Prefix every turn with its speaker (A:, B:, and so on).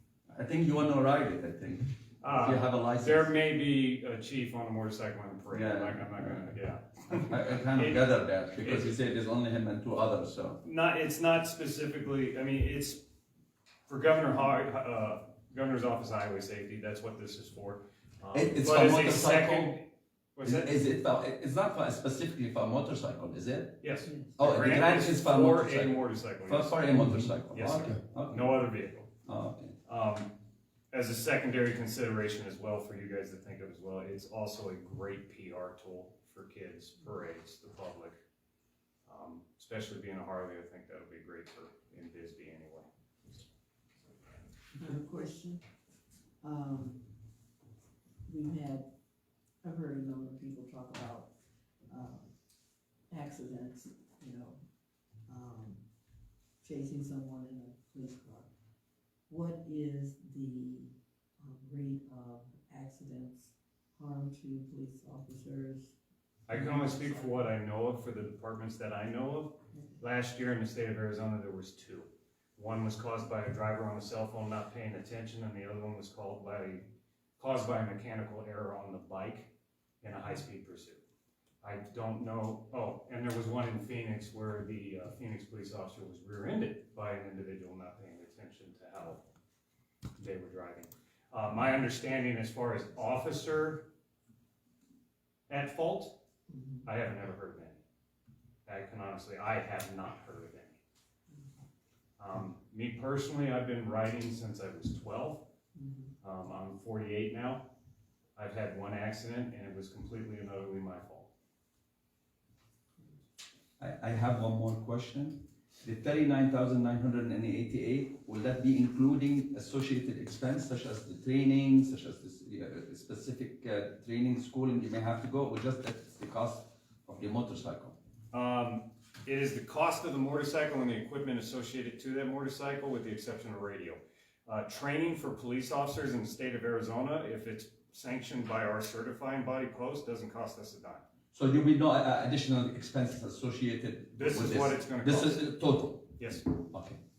A: I think you want to ride it, I think. If you
B: Uh,
A: have a
B: There
A: license.
B: may be a chief on a motorcycle on parade, I'm not, I'm not gonna, yeah.
A: I, I kind of
B: It-
A: gathered that because
B: it-
A: you said there's only him and two others, so.
B: Not, it's not specifically, I mean, it's for Governor Hog, uh, Governor's Office of Highway Safety, that's what this is for. Um,
A: It- it's
B: but
A: for
B: a
A: motorcycle?
B: second- What's
A: Is
B: that?
A: is it, for- it's not for specifically for a motorcycle, is it?
B: Yes.
A: Oh,
B: The
A: the
B: grant
A: grant is for a motorcycle.
B: motorcycle,
A: For,
B: yes.
A: for a motorcycle?
B: Yes, sir.
A: Okay, okay.
B: No other vehicle.
A: Oh, okay.
B: um, as a secondary consideration as well for you guys to think of as well, it's also a great PR tool for kids, parades, the public. Um, especially being a Harley, I think that'll be great for in Bisbee anyway.
C: I have a question. Um, we've had, I've heard a number of people talk about, um, accidents, you know, um, chasing someone in a police car. What is the um, rate of accidents, harm to police officers?
B: I can only speak for what I know of for the departments that I know of. Last year in the state of Arizona, there was two. One was caused by a driver on a cell phone not paying attention, and the other one was called by, caused by a mechanical error on the bike in a high-speed pursuit. I don't know, oh, and there was one in Phoenix where the uh, Phoenix police officer was rear-ended by an individual not paying attention to how they were driving. Uh, my understanding as far as officer at fault,
C: Mhm.
B: I have never heard of any. I can honestly, I have not heard of any. Um, me personally, I've been riding since I was twelve.
C: Mhm.
B: Um, I'm forty-eight now. I've had one accident and it was completely and utterly my fault.
A: I, I have one more question. The thirty-nine thousand nine hundred and eighty-eight, will that be including associated expense such as the training, such as this, yeah, the specific, uh, training school and you may have to go, or just that's the cost of the motorcycle?
B: Um, it is the cost of the motorcycle and the equipment associated to that motorcycle with the exception of radio. Uh, training for police officers in the state of Arizona, if it's sanctioned by our certifying body post, doesn't cost us a dime.
A: So there will be no uh, additional expenses associated
B: This
A: with
B: is what it's gonna
A: This
B: cost.
A: is uh, total,
B: Yes,
A: okay.